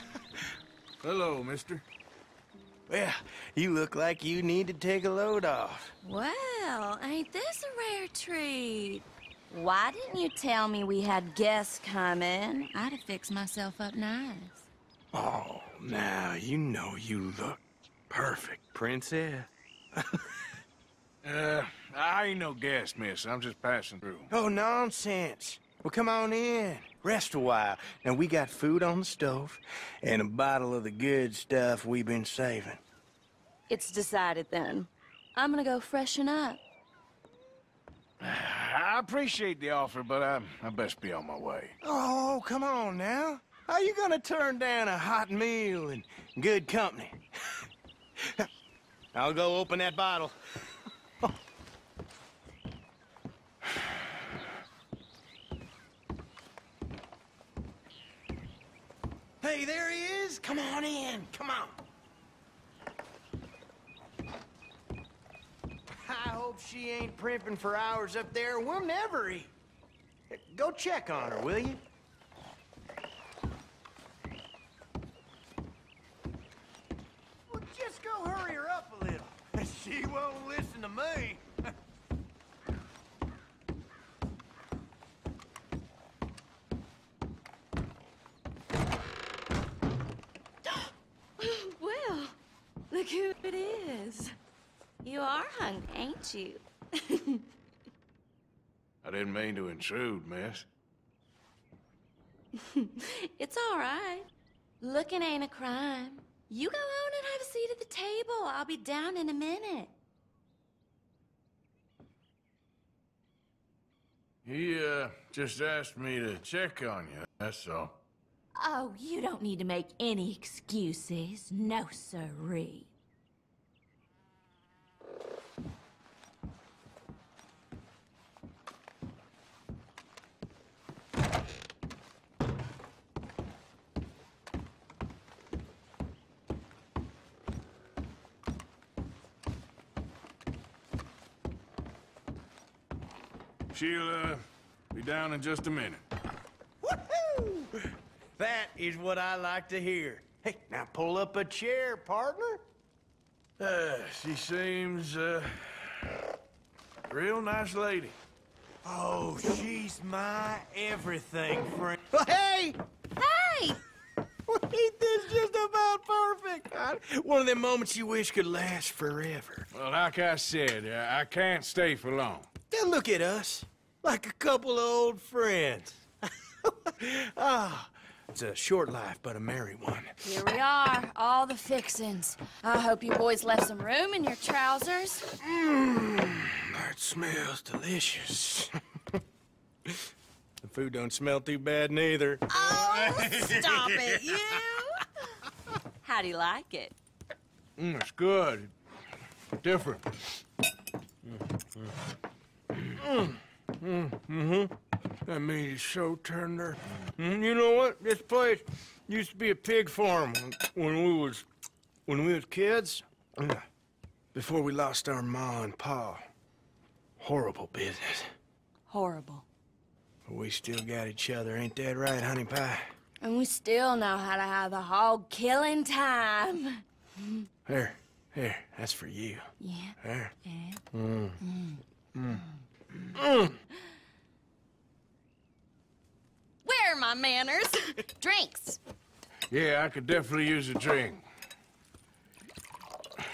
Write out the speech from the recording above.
Hello, mister. Well, you look like you need to take a load off. Well, ain't this a rare treat? Why didn't you tell me we had guests coming? I'd have fixed myself up nice. Oh, now you know you look perfect, princess. Uh, I ain't no guest, miss. I'm just passing through. Oh, nonsense. Well, come on in. Rest a while. Now, we got food on the stove and a bottle of the good stuff we've been saving. It's decided then. I'm gonna go freshen up. I appreciate the offer, but I, I best be on my way. Oh, come on now. How you gonna turn down a hot meal and good company? I'll go open that bottle. hey, there he is. Come on in. Come on. I hope she ain't primping for hours up there. We'll never eat. Go check on her, will you? Well, just go hurry her up a little. She won't listen to me. Well, look who it is. You are hungry, ain't you? I didn't mean to intrude, miss. it's all right. Looking ain't a crime. You go on and have a seat at the table. I'll be down in a minute. He, uh, just asked me to check on you, that's all. Oh, you don't need to make any excuses. No, sirree. She'll, uh, be down in just a minute. Woohoo! That is what I like to hear. Hey, now pull up a chair, partner. Uh, she seems, uh, real nice lady. Oh, she's my everything, friend. Hey! Hey! Ain't this just about perfect? One of them moments you wish could last forever. Well, like I said, uh, I can't stay for long. Then look at us, like a couple of old friends. ah, it's a short life, but a merry one. Here we are, all the fixins. I hope you boys left some room in your trousers. Mmm, that smells delicious. the food don't smell too bad neither. Oh, stop it, you! How do you like it? Mm, it's good. Different. Mm-hmm. That meat is so tender. Mm, you know what? This place used to be a pig farm when we was when we was kids. Mm. Before we lost our ma and pa. Horrible business. Horrible. But we still got each other, ain't that right, honey pie? And we still know how to have a hog killing time. Here, here, that's for you. Yeah. There. yeah. Mm. Mm. Mm. Where are my manners? Drinks. Yeah, I could definitely use a drink.